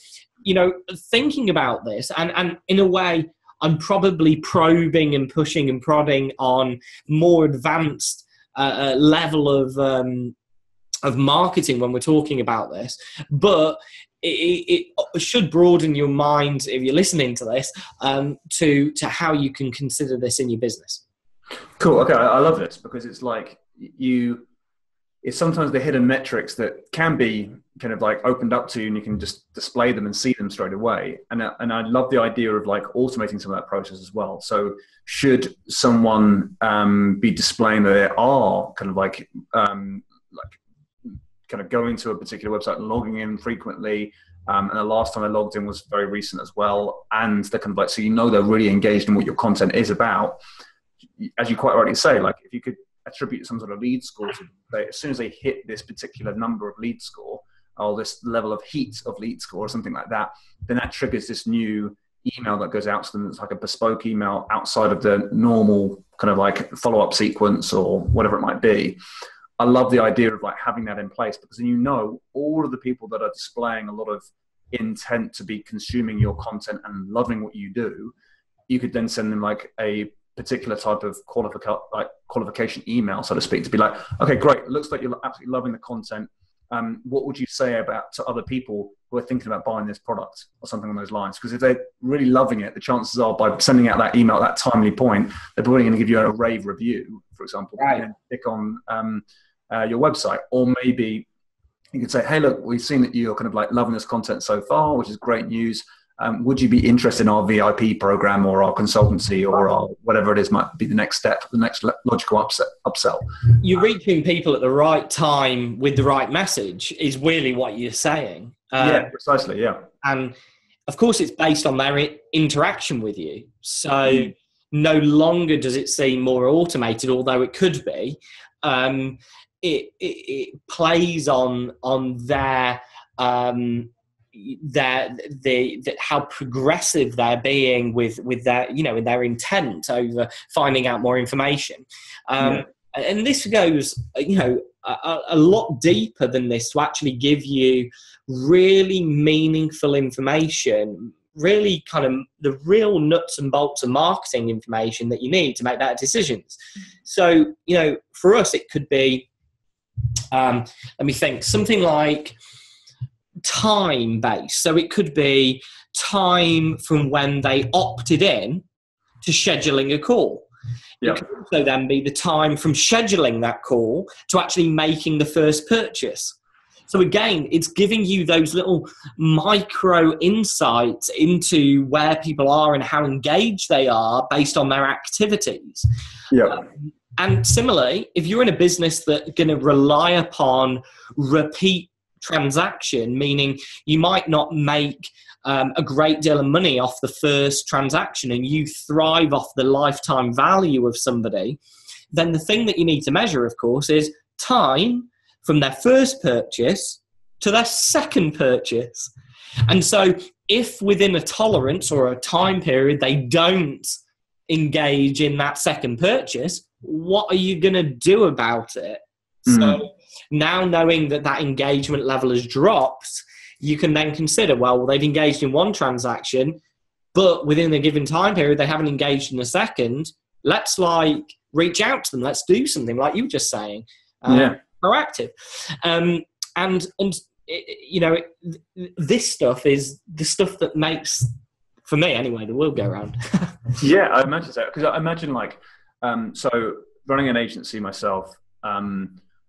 you know thinking about this and and in a way I'm probably probing and pushing and prodding on more advanced uh, uh, level of um, of marketing when we're talking about this, but it, it, should broaden your mind if you're listening to this um, to to how you can consider this in your business. Cool. Okay, I love this because it's like you it's sometimes the hidden metrics that can be kind of like opened up to you and you can just display them and see them straight away and, uh, and i love the idea of like automating some of that process as well so should someone um, be displaying that they are kind of like um, like kind of going to a particular website and logging in frequently um, and the last time I logged in was very recent as well. And they're kind of like, so you know they're really engaged in what your content is about. As you quite rightly say, like if you could attribute some sort of lead score to them. as soon as they hit this particular number of lead score or this level of heat of lead score or something like that, then that triggers this new email that goes out to them. It's like a bespoke email outside of the normal kind of like follow up sequence or whatever it might be. I love the idea of like having that in place because you know all of the people that are displaying a lot of intent to be consuming your content and loving what you do, you could then send them like a particular type of qualification, like qualification email, so to speak, to be like, okay, great, it looks like you're absolutely loving the content. Um, what would you say about to other people who are thinking about buying this product or something on those lines? Because if they're really loving it, the chances are by sending out that email at that timely point, they're probably going to give you a rave review, for example, right. and click on um, uh, your website, or maybe you could say, hey, look, we've seen that you're kind of like loving this content so far, which is great news um, would you be interested in our VIP program or our consultancy or our, whatever it is might be the next step, the next logical upsell? You're reaching people at the right time with the right message is really what you're saying. Uh, yeah, precisely. Yeah. And of course, it's based on their interaction with you. So mm. no longer does it seem more automated, although it could be. Um, it, it, it, plays on on their um, their the, the, how progressive they're being with with their you know in their intent over finding out more information um, yeah. and this goes you know a, a, lot deeper than this to actually give you really meaningful information really kind of the real nuts and bolts of marketing information that you need to make better decisions so you know for us it could be um, let me think something like time based. So it could be time from when they opted in to scheduling a call. It could also then be the time from scheduling that call to actually making the first purchase. So again, it's giving you those little micro insights into where people are and how engaged they are based on their activities. Yeah. Um, and similarly, if you're in a business that's going to rely upon repeat transaction, meaning you might not make um, a great deal of money off the first transaction and you thrive off the lifetime value of somebody, then the thing that you need to measure, of course, is time from their first purchase to their second purchase. And so, if within a tolerance or a time period they don't engage in that second purchase, what are you going to do about it? Mm. So, now knowing that that engagement level has dropped, you can then consider, well, they've engaged in one transaction, but within a given time period, they haven't engaged in a second. Let's like reach out to them. Let's do something like you were just saying. Um, yeah. Proactive. Um, and, and, you know, this stuff is the stuff that makes, for me anyway, the world go round. yeah, I imagine so. Because I imagine like, um, so running an agency myself, um,